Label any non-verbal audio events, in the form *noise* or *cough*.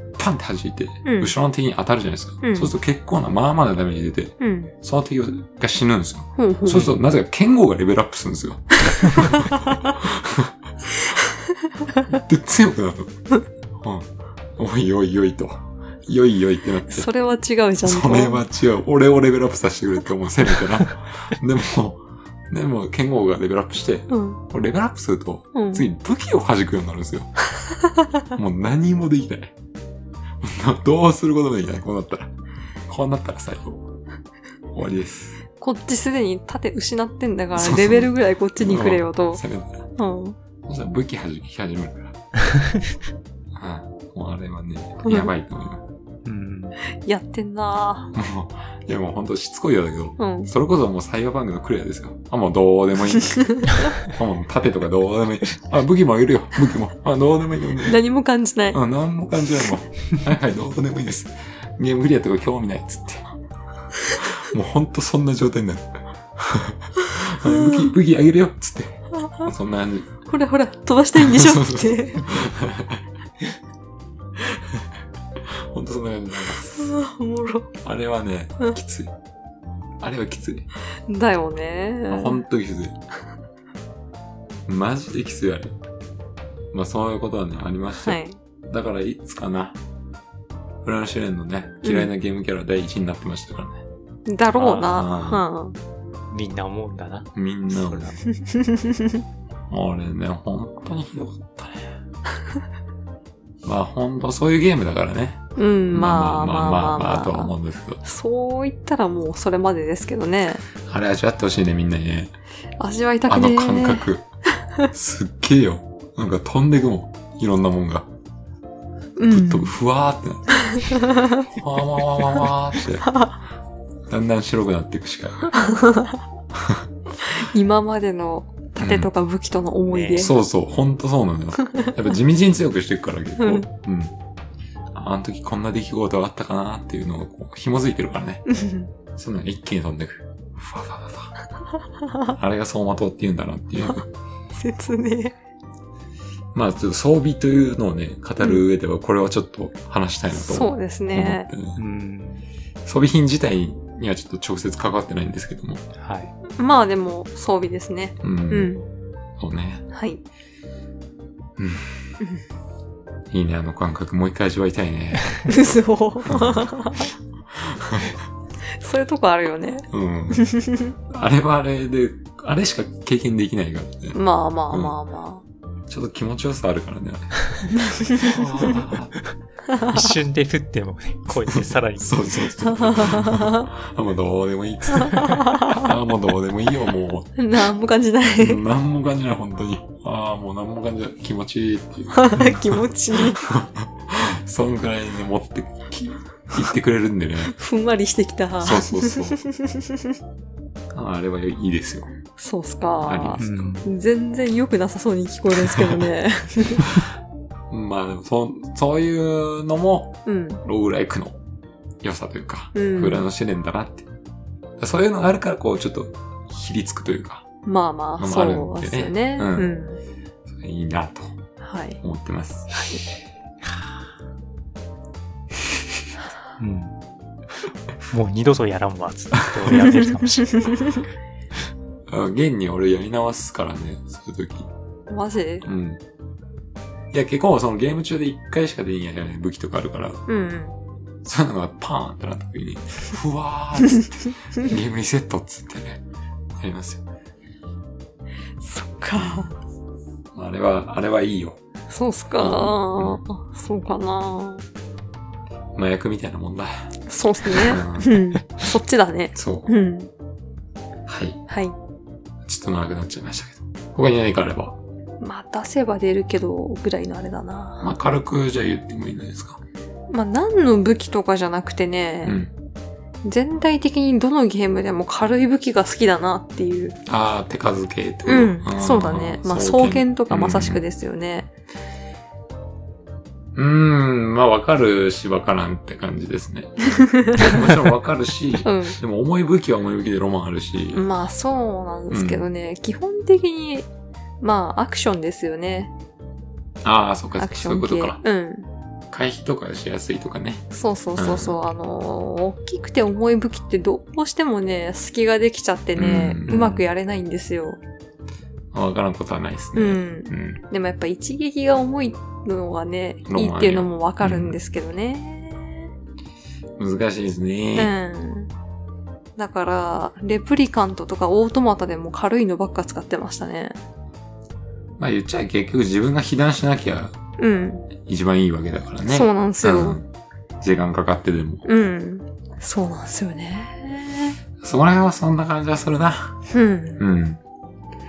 パンって弾いて、うん後ろの敵に当たるじゃないですか。うんそうすると結構な、まあまあなダメージ出て、うん。うん。その敵が死ぬんですよ。ほうほう。そうすると、なぜか剣豪がレベルアップするんですよ。で、強くなるの。うん。おいおいおいと。よいよいってなって。それは違うじゃんと。それは違う。俺をレベルアップさせてくれって思うせめてな。でも、でも、剣豪がレベルアップして、うん。これレベルアップすると、うん。次武器を弾くようになるんです *laughs* よ。もう何もできない。もうどうすることもできない。こうなったら。こうなったら最後。終わりです。こっちすでに盾失ってんだかそうそら、うレベルぐらいこっちにくれよと。下げたら。うん。そしたら武器弾き始める *laughs* から。うん。もうあれはね、うんやばいと思いまうん。やってんなす。もう、いやもうほんとしつこいようだけど、ぁうん。それこそもうサイバーバンクのクレアですよ。あ、もうどうでも *laughs* いい。あ、もう盾とかどうでもいい。あ、武器もあげるよ。武器も。あ、どうでもいいどうでもいい。何も感じ *laughs* ない。うん、なんも感じないもん。はいはい、どうでもいいです。ゲームクリアとか興味ないっつって。もうほんとそんな状態になる。あ武器、武器あげるよっつって。そんな感じ。ほらほら、飛ばしたいんでしょって。ほんとそんな感じになります。あーおもろ。あれはねうん、きつい。あれはきつい。だよね。ほんときつい。マジできついあれ。まあそういうことはね、ありましたはよ。い。だからいつかな。フランシュレンのね、嫌いなゲームキャラ第一になってましたからね。だろうな。みんな思うんだな。みんなそをれねは。俺ね、本当にひどかった *laughs* ね。まあ本当そういうゲームだからね。うん。うん、まあまあまあまあとはま思あ。うんですけど。そう言ったらもうそれまでですけどね。あれ味わってほしいね、みんなに *laughs* ね。味わいたあくねのえ感覚。すっげえよ。なんか飛んでくもん。いろんなもんが。うぶっん飛ぶ。ふわーってなって。わーわーわーわーわーって。だんだん白くなっていくしか。今までの盾とか武器との思い出。そうそう、ほんとそうなのよ。やっぱ地道に強くしていくから結構。ううんん。ああの時こんな出来事があったかなっていうのをこう紐づいてるからね。うんその一気に飛んでくる。ふわふわふわふわ。あれが走馬灯って言うんだなっていう。 *laughs* *laughs* 説明。まあ、ちょっと装備というのをね、語る上では、これはちょっと話したいなとそ思うっですてね。ねうん。装備品自体にはちょっと直接関わってないんですけども。はい。まあでも装備ですね。うん。うん。そうね。はい。うん。いいね、あの感覚。もう一回味わいたいね。 *laughs* 嘘。そういうとこあるよね。 *laughs* うん。あれはあれで、あれしか経験できないからね。まあまあまあまちょっと気持ちよさあるからね。 *laughs* 一瞬で降ってもね、こうやってさ *laughs* らに。そうそう *laughs* そう。あ。あ、もうどうでもいいっつって。あ、もうどうでもいいよ、も *laughs* なんも感じなう。い。なんも感じない、本当に。ああ、もうなんも感じない。気持ちいいっていう。 *laughs* 気持ちいい。そんくらいに持ってき、言ってくれるんでね。ふんわりしてきた。そうそうそう。ああれはいいですよ。そうっすあかり。ですよ。うん全然良くなさそうに聞こえるんですけ *laughs* どね。まあでも、そ、そういうのも、うん。ローグライクの良さというか、うん裏の試練だなって。そういうのがあるから、こう、ちょっと、ひりつくというか、まあまあ、のもあるそうんでですねよね。うんうん。いいなとはい。思ってます。うんもう二度とやらんわ、つって俺やめるかもしれない。あ現に俺やり直すからね、そういう時。 *laughs* マジうん。いや、結構そのゲーム中で1回しかできない武器とかあるから、うん。そういうのがパーンってなった時に、ふわーっつって、ゲームリセットっつってね、やりますよ。そっか。あれは、あれはいいよ。そうっすか。うそうかな。麻薬みたいなもんだ。そうっすね。ううん。そっちだね。そうう。ん。はい。はい。ちょっと長くなっちゃいましたけど。他に何かあれば、まあ、出せば出るけど、ぐらいのあれだな。まあ、軽くじゃあ言ってもいいんじゃないですか。まあ、何の武器とかじゃなくてね、うん。全体的にどのゲームでも軽い武器が好きだなっていう。あー、手数系ってことうんあ。ーそうだね。まあ、双草剣原とかまさしくですよね。うーん、まあわかるしわからんって感じ *laughs* ですね。もちろんわかるし、うん。でも重い武器は重い武器でロマンあるし、まあ、そうなんですけどね、基本的に、まあ、アクションですよね。ああ、そっかそっアクか、シそういうョンこ系。とか。うん。回避とかしやすいとかね。そうそうそうそう、あのー大きくて重い武器ってどうしてもね、隙ができちゃってね、うんうまくやれないんですよ。まあわからんことはないですうね。ん。うん。でもやっぱ一撃が重いのはね、ロマンいあるよいっていうのもわかるんですけどね。難しいですうね。ん。だから、レプリカントとかオートマタでも軽いのばっか使ってましたね。まあ言っちゃえば結局自分が被弾しなきゃうん。一番いいわけだからね。そうなんですうよ。ん時間かかってでも。うん。そうなんですよね。そこら辺はそんな感じはするな。うん。うん。